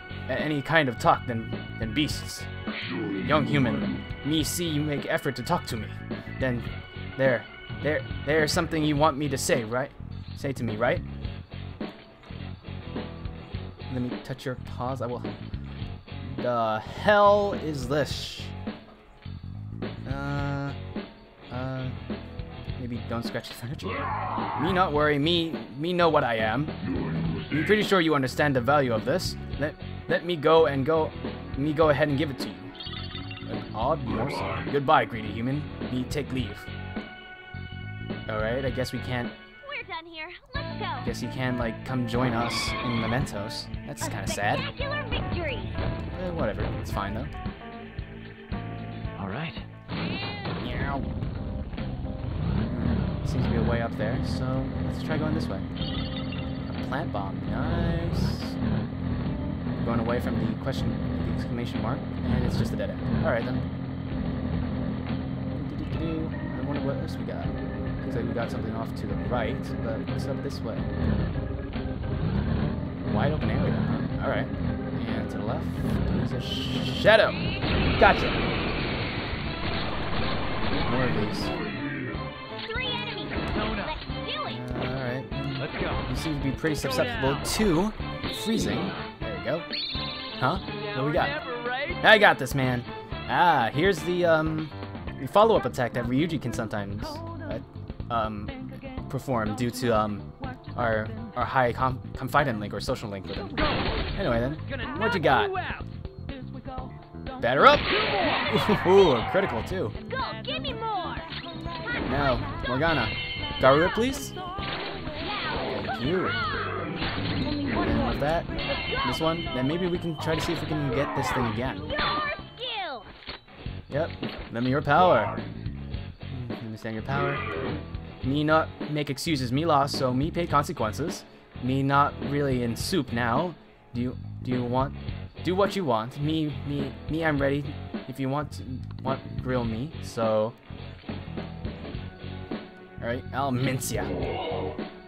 at any kind of talk than than beasts. Young human, me see you make effort to talk to me. Then there, there, there's something you want me to say, right? Say to me, right? Let me touch your paws. I will. The hell is this? Uh, uh, maybe don't scratch the furniture. Me not worry. Me, me know what I am. I'm pretty sure you understand the value of this. Let let me go and go me go ahead and give it to you. An odd morsel. Goodbye, greedy human. Me take leave. Alright, I guess we can't We're done here. Let's go. I guess you can like come join us in Mementos. That's kinda sad. Spectacular victory. Eh, whatever, it's fine though. All right. Yeah. Hmm, Seems to be a way up there, so let's try going this way. A plant bomb, nice. Going away from the question, the exclamation mark, and it's just a dead end. Alright then. I wonder what else we got. Looks like we got something off to the right, but what's up this way? Wide open area, huh? Alright. And to the left, there's a sh- shadow. Gotcha. More of these. Three enemies. No, no. Let's. Uh, Alright. Let's go. You seem to be pretty susceptible to freezing. There you go. Huh? What do we got? I got this, man. Ah, here's the um the follow-up attack that Ryuji can sometimes uh, um perform due to um our our high com confidant link or social link with him. Anyway then, what you got? Batter up! Ooh, critical too. Go, give me more. Now, Morgana. Garura, please? Thank you. And with that, this one, then maybe we can try to see if we can get this thing again. Yep, lend me your power. Understand your power. Me not make excuses, me lost, so me pay consequences. Me not really in soup now. Do you do you want do what you want. Me me me I'm ready if you want to want grill me, so Alright, I'll mince ya.